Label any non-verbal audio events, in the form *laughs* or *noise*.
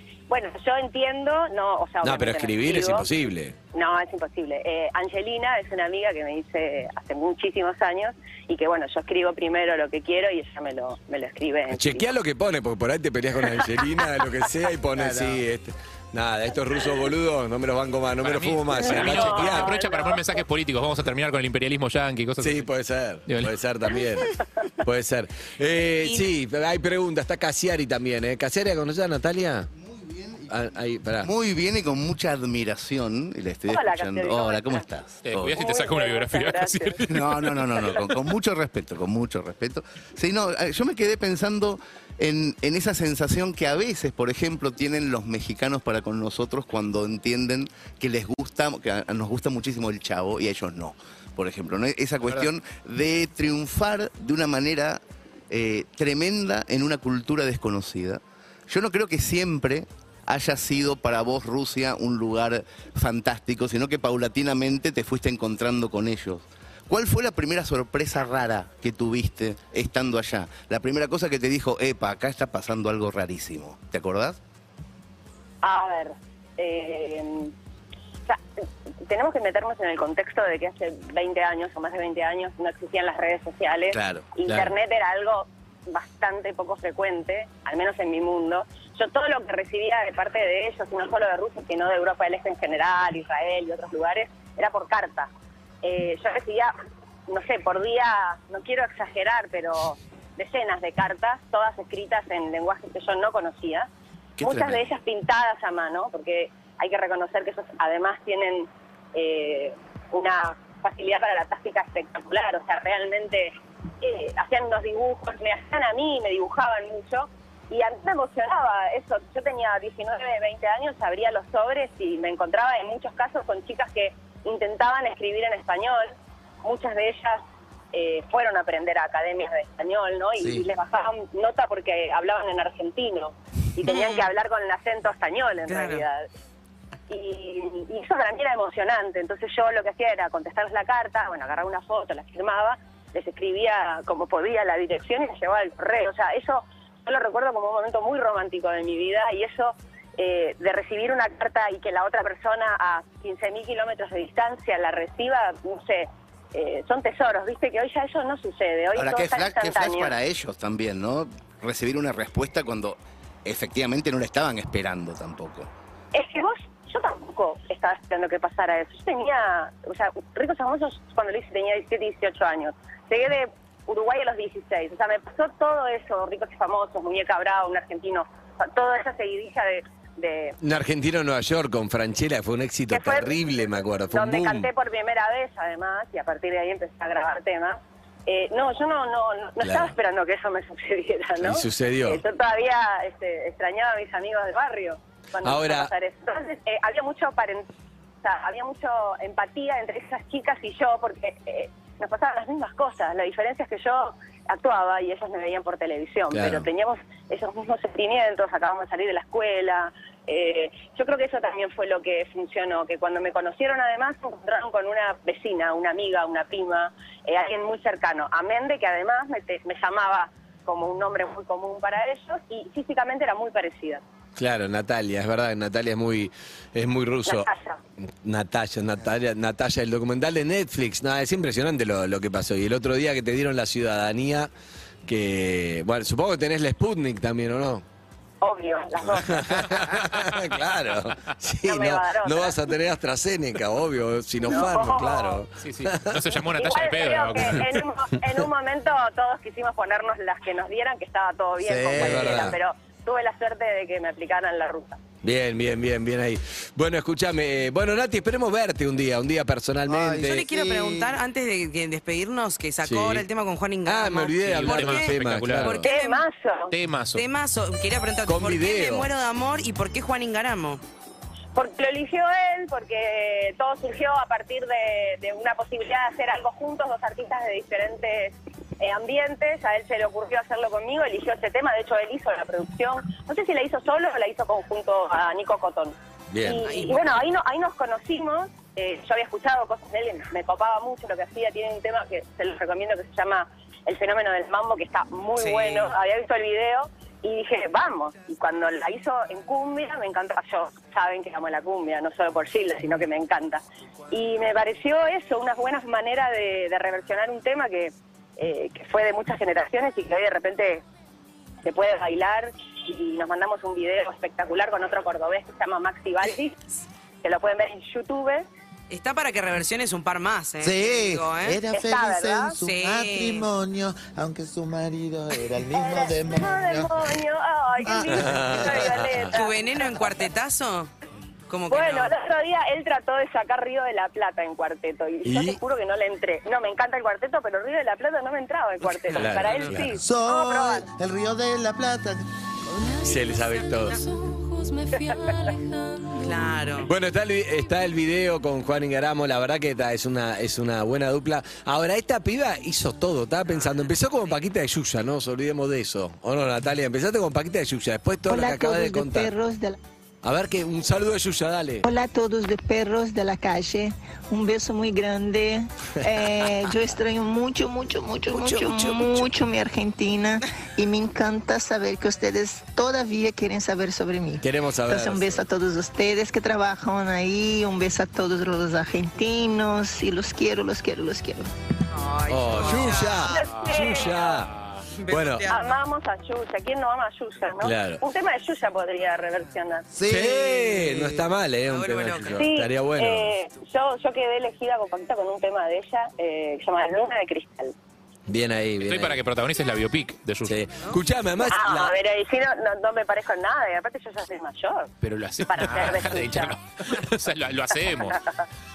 Bueno, yo entiendo, no, o sea, No, obviamente pero escribir es escribo. imposible. No, es imposible. Eh, Angelina es una amiga que me hice hace muchísimos años y que, bueno, yo escribo primero lo que quiero y ella me lo, me lo escribe. en- Chequea lo que pone, porque por ahí te peleas con *laughs* Angelina, lo que sea, y pone, sí, este- nada, estos rusos boludos, no me los banco más, no me los fumo más. Para mí, Andá a chequear. aprovecha para poner mensajes políticos. Vamos a terminar con el imperialismo yanqui, cosas Sí, puede ser. Puede ser también. Puede ser. Eh, sí, hay preguntas. Está Casiari también, ¿eh? ¿Casiari la conocés a Natalia? Ah, ahí, pará. Muy bien y con mucha admiración. Y la estoy Hola, escuchando. Cassiari, ¿cómo Hola, ¿cómo estás? Oh. Oh, Eh, cuidado si te saco una biografía. No, no, no, no, no, Con, con mucho respeto, con mucho respeto. Sí, no, eh, yo me quedé pensando en, en esa sensación que a veces, por ejemplo, tienen los mexicanos para con nosotros cuando entienden que les gusta, que a- nos gusta muchísimo el chavo y a ellos no. Por ejemplo, ¿no? esa cuestión de triunfar de una manera eh, tremenda en una cultura desconocida. Yo no creo que siempre haya sido para vos Rusia un lugar fantástico, sino que paulatinamente te fuiste encontrando con ellos. ¿Cuál fue la primera sorpresa rara que tuviste estando allá? La primera cosa que te dijo, epa, acá está pasando algo rarísimo. ¿Te acordás? A ver, eh, o sea, tenemos que meternos en el contexto de que hace 20 años o más de 20 años no existían las redes sociales. Claro, Internet era algo bastante poco frecuente, al menos en mi mundo. Yo todo lo que recibía de parte de ellos, y no solo de Rusia, sino de Europa del Este en general, Israel y otros lugares, era por carta. Eh, yo recibía, no sé, por día, no quiero exagerar, pero decenas de cartas, todas escritas en lenguajes que yo no conocía. Qué Muchas de tremendo. ellas pintadas a mano, porque hay que reconocer que ellos además tienen eh, una facilidad para la táctica espectacular, o sea, realmente eh, hacían unos dibujos, me hacían a mí, me dibujaban mucho, y a mí me emocionaba eso. Yo tenía 19, 20 años, abría los sobres y me encontraba en muchos casos con chicas que intentaban escribir en español, muchas de ellas eh, fueron a aprender a academias de español, ¿no? Y, Sí. y les bajaban nota porque hablaban en argentino. y tenían que hablar con el acento español en Claro. realidad. Y, y eso para mí era emocionante. Entonces yo lo que hacía era contestarles la carta, bueno, agarraba una foto, la firmaba, les escribía como podía la dirección y les llevaba el correo. O sea, eso yo lo recuerdo como un momento muy romántico de mi vida y eso eh, de recibir una carta y que la otra persona a 15.000 kilómetros de distancia la reciba, no sé, eh, son tesoros, viste que hoy ya eso no sucede. Hoy Ahora, todo qué está flash, qué flash instantáneo. para ellos también, ¿no? Recibir una respuesta cuando efectivamente no la estaban esperando tampoco. Es que vos, yo tampoco estaba esperando que pasara eso. Yo tenía, o sea, Ricos y Famosos cuando lo hice tenía 17, 18 años. Llegué de Uruguay a los 16. O sea, me pasó todo eso, Ricos y Famosos, Muñeca Brava, un argentino. o sea, toda esa seguidilla de... de- Un argentino en Nueva York con Franchella fue un éxito Que fue terrible, me acuerdo. Fue un donde boom. canté por primera vez, además, y a partir de ahí empecé a grabar temas. Eh, no, yo no, no, no, no Claro. estaba esperando que eso me sucediera, ¿no? Y sucedió. Eh, yo todavía este, extrañaba a mis amigos del barrio cuando empezó Ahora- a pasar eso. Entonces, eh, había mucho paren- o sea, había mucho empatía entre esas chicas y yo, porque eh, nos pasaban las mismas cosas. La diferencia es que yo actuaba y ellas me veían por televisión, Claro. pero teníamos esos mismos sentimientos, acabamos de salir de la escuela. eh, yo creo que eso también fue lo que funcionó, que cuando me conocieron además me encontraron con una vecina, una amiga, una prima, eh, alguien muy cercano. Amén de que además me, te- me llamaba como un nombre muy común para ellos y físicamente era muy parecida. Claro, Natalia, es verdad, Natalia es muy, es muy ruso. Natalia. Natalia, Natalia, Natalia, el documental de Netflix, nada, es impresionante lo, lo que pasó. Y el otro día que te dieron la ciudadanía, que, bueno, supongo que tenés la Sputnik también, ¿o no? *laughs* Obvio, las *laughs* dos. claro, sí, No no, me va a dar no otra. vas a tener AstraZeneca, obvio, Sinopharm, No. claro. Sí, sí, no se llamó Natalia Igual de pedo. creo ¿no? que en, *laughs* un, mo- en un momento todos quisimos ponernos las que nos dieran, que estaba todo bien Sí, con cualquiera, verdad. pero tuve la suerte de que me aplicaran la ruta. Bien, bien, bien, bien ahí. Bueno, escúchame, eh, bueno, Nati, esperemos verte un día, un día personalmente. Yo le quiero preguntar, antes de que despedirnos, que sacó Sí. ahora el tema con Juan Ingama. Ah, me olvidé de hablar de los temas, claro. ¿Por qué? Temazo. *laughs* Temazo. Temazo. Quería preguntarte, Con ¿por qué video. me muero de amor y por qué Juan Ingaramo? Porque lo eligió él, porque todo surgió a partir de, de una posibilidad de hacer algo juntos, dos artistas de diferentes eh, ambientes. A él se le ocurrió hacerlo conmigo, eligió este tema. De hecho, él hizo la producción. No sé si la hizo solo o la hizo conjunto a Nico Cotón. Bien. Y, y bueno, ahí, no, ahí nos conocimos. Eh, yo había escuchado cosas de él, y me copaba mucho lo que hacía. Tiene un tema que se los recomiendo que se llama El fenómeno del mambo, que está muy Sí. bueno. Había visto el video y dije, vamos. Y cuando la hizo en cumbia, me encanta. Yo saben que amo la cumbia, no solo por Chile, sino que me encanta. Y me pareció eso, una buena manera de, de reversionar un tema que, eh, que fue de muchas generaciones y que hoy de repente se puede bailar y nos mandamos un video espectacular con otro cordobés que se llama Maxi Baldi, que lo pueden ver en YouTube. Está para que reversiones un par más, ¿eh? Sí, Te digo, ¿eh? era feliz Está, ¿verdad? en su Sí. matrimonio, aunque su marido *laughs* era el mismo Era el mismo demonio. demonio, ay, qué lindo, Violeta. ¿Tu veneno en cuartetazo? Como que Bueno, no. el otro día él trató de sacar Río de la Plata en cuarteto y, yo ¿Y? te juro que no le entré. No, me encanta el cuarteto, pero Río de la Plata no me entraba en cuarteto. Claro, Para él claro. sí. Vamos a probar. Soy el río de la plata. Se le sabe todo. Claro. Bueno, está el, vi- está el video con Juan Ingaramo, la verdad que está- es, una, es una buena dupla. Ahora, esta piba hizo todo, estaba pensando, empezó como Paquita de Yuya, no nos olvidemos de eso. ¿O no, Natalia? Empezaste con Paquita de Yuya, después todo lo que Hola a todos acabas de de contar. perros de la... A ver, que un saludo de Yuya, dale. Hola a todos de Perros de la Calle. Un beso muy grande. *laughs* Eh, yo extraño mucho, mucho, mucho, Mucho, mucho, mucho, mucho, mucho. mi Argentina y me encanta saber que ustedes todavía quieren saber sobre mí. Queremos saber. Entonces un beso a todos ustedes que trabajan ahí, un beso a todos los argentinos y los quiero, los quiero, los quiero. Oh, Los Yuya, quiero. Yuya. Bueno, Amamos a Yuya. ¿Quién no ama a Yuya, no? Claro. Un tema de Yuya podría reversionar. sí, no está mal, ¿eh? Un tema de Yuya. Sí, Estaría bueno. eh, yo, yo quedé elegida con Paquita con un tema de ella eh, que se llama Luna de Cristal. Bien ahí, bien. Estoy para que protagonices la biopic de Yuya. Escuchame, además. ah, Pues la- pero ahí sí no, no, no me parezco en nada. Y aparte yo ya soy mayor. Pero lo hacemos. *laughs* Para ser de Ya lo- *laughs* o sea, lo, lo hacemos. eh,